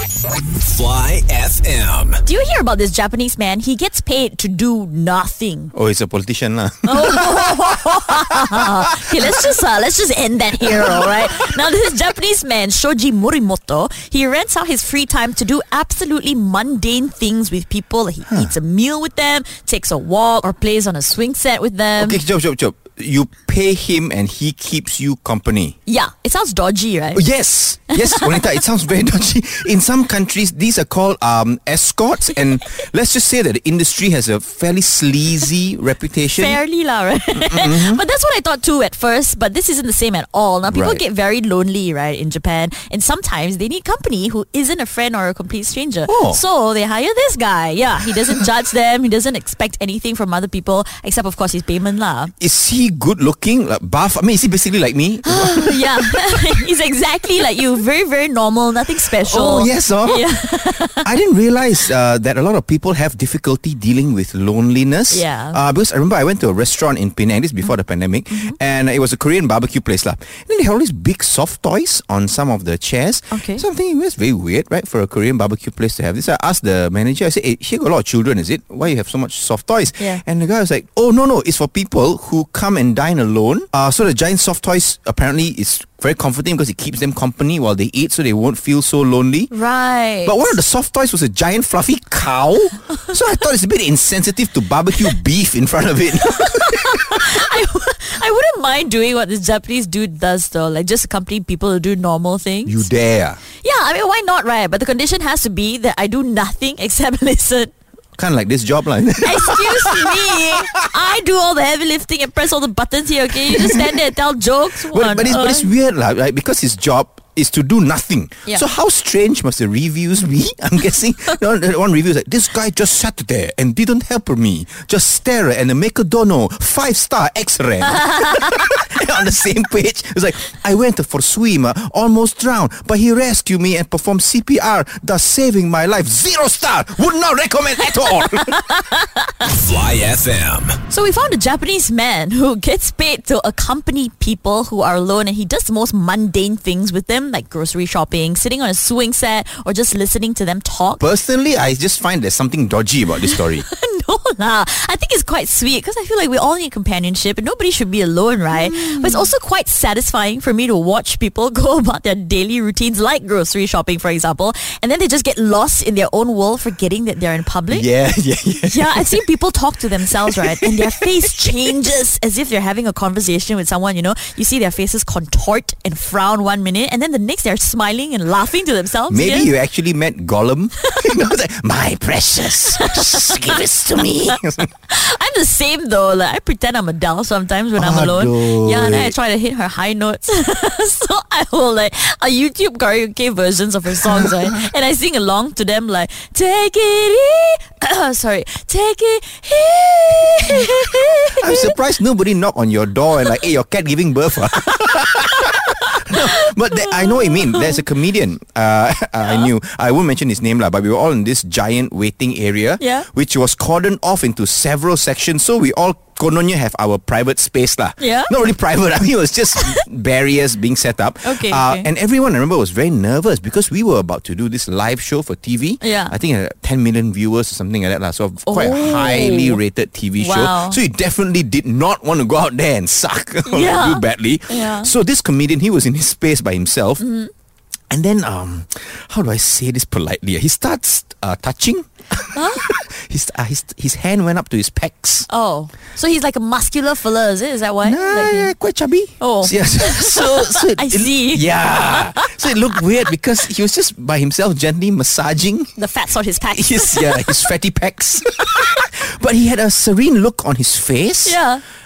Fly FM. Do you hear about this Japanese man? He gets paid to do nothing. Oh, he's a politician, lah. Okay, let's just uh, let's just end that here, all right? Now, this Japanese man, Shoji Morimoto, he rents out his free time to do absolutely mundane things with people. He eats a meal with them, takes a walk, or plays on a swing set with them. Okay, job, job, job. You pay him and he keeps you company. Yeah, it sounds dodgy, right? Oh, yes, yes, Juanita. it sounds very dodgy. In some countries, these are called um, escorts, and let's just say that the industry has a fairly sleazy reputation. Fairly lah, right? but that's what I thought too at first. But this isn't the same at all. Now people Right. get very lonely, right, in Japan, and sometimes they need company who isn't a friend or a complete stranger. Oh. So they hire this guy. Yeah, he doesn't judge them. He doesn't expect anything from other people except, of course, his payment lah. Is he good looking? Like buff? I mean, is he basically like me? yeah, he's exactly like you. Very, very normal. Nothing special. Oh yes, oh. Yeah. I didn't realize uh, that a lot of people have difficulty dealing with loneliness. Yeah. Uh, because I remember I went to a restaurant in Penang. This is before the pandemic, and it was a Korean barbecue place lah. And then they had all these big soft toys on some of the chairs. Okay. So I'm thinking that's very weird, right, for a Korean barbecue place to have this. I asked the manager. I said, "Hey, here got a lot of children. Is it? Why you have so much soft toys?" Yeah. And the guy was like, "Oh no, no, it's for people who come and dine alone. Uh, so the giant soft toys apparently is." Very comforting because it keeps them company while they eat, so they won't feel so lonely. Right. But one of the soft toys was a giant fluffy cow. so I thought it's a bit insensitive to barbecue beef in front of it. I, I wouldn't mind doing what this Japanese dude does though, like just accompanying people to do normal things. you dare. Yeah, I mean, why not, right? But the condition has to be that I do nothing except listen. Kind of like this job line. Excuse me, I do all the heavy lifting and press all the buttons here. Okay, you just stand there and tell jokes. but, but, it's, but it's weird, lah, right? Because his job is to do nothing. Yeah. So how strange must the reviews be? I'm guessing know, one review is like, this guy just sat there and didn't help me. Just stare and make a dono. Five star X-ray. On the same page, it's like, I went for swim, uh, almost drowned, but he rescued me and performed CPR, thus saving my life. Zero star. Would not recommend at all. Fly FM. So we found a Japanese man who gets paid to accompany people who are alone, and he does the most mundane things with them, like grocery shopping, sitting on a swing set, or just listening to them talk. Personally, I just find there's something dodgy about this story. no lah. I think it's quite sweet because I feel like we all need companionship and nobody should be alone, right? But it's also quite satisfying for me to watch people go about their daily routines like grocery shopping, for example, and then they just get lost in their own world, forgetting that they're in public. yeah, yeah, yeah. Yeah, I've seen people talk to themselves, right? And their face changes as if they're having a conversation with someone, you know. You see their faces contort and frown one minute, and then the next they're smiling and laughing to themselves. Maybe you actually met Gollum. you know, like, my precious, give this to me. I'm the same though. Like I pretend I'm Adele sometimes when I'm alone. Adoy. Yeah, and then I try to hit her high notes. so I will like a YouTube karaoke versions of her songs, right? And I sing along to them like Take it. Sorry, take it. I'm surprised nobody knocked on your door and like, hey, your cat giving birth. ah." No, but th- I know what you mean. There's a comedian. Uh, I knew. I won't mention his name, lah. But we were all in this giant waiting area, Yeah. which was cordoned off into several sections. So we all kononnya have our private space, lah. Yeah. Not really private. I mean, it was just barriers being set up. Okay, Uh, okay. And everyone, I remember, was very nervous because we were about to do this live show for TV. Yeah. I think uh, 10 million viewers or something like that, lah. So quite a Oh. highly rated TV show. Wow. So he definitely did not want to go out there and suck or Yeah. do badly. Yeah. So this comedian, he was in his space by himself. And then, um, how do I say this politely? He starts uh, touching. his, uh, his his hand went up to his pecs. Oh, so he's like a muscular fella, is it? Is that why? Nah, Like yeah, quite chubby. Oh. So, yeah, so, so it, I it- see. yeah. So it looked weird because he was just by himself gently massaging the fats on his packs. his yeah his fatty pecs. but he had a serene look on his face. Yeah.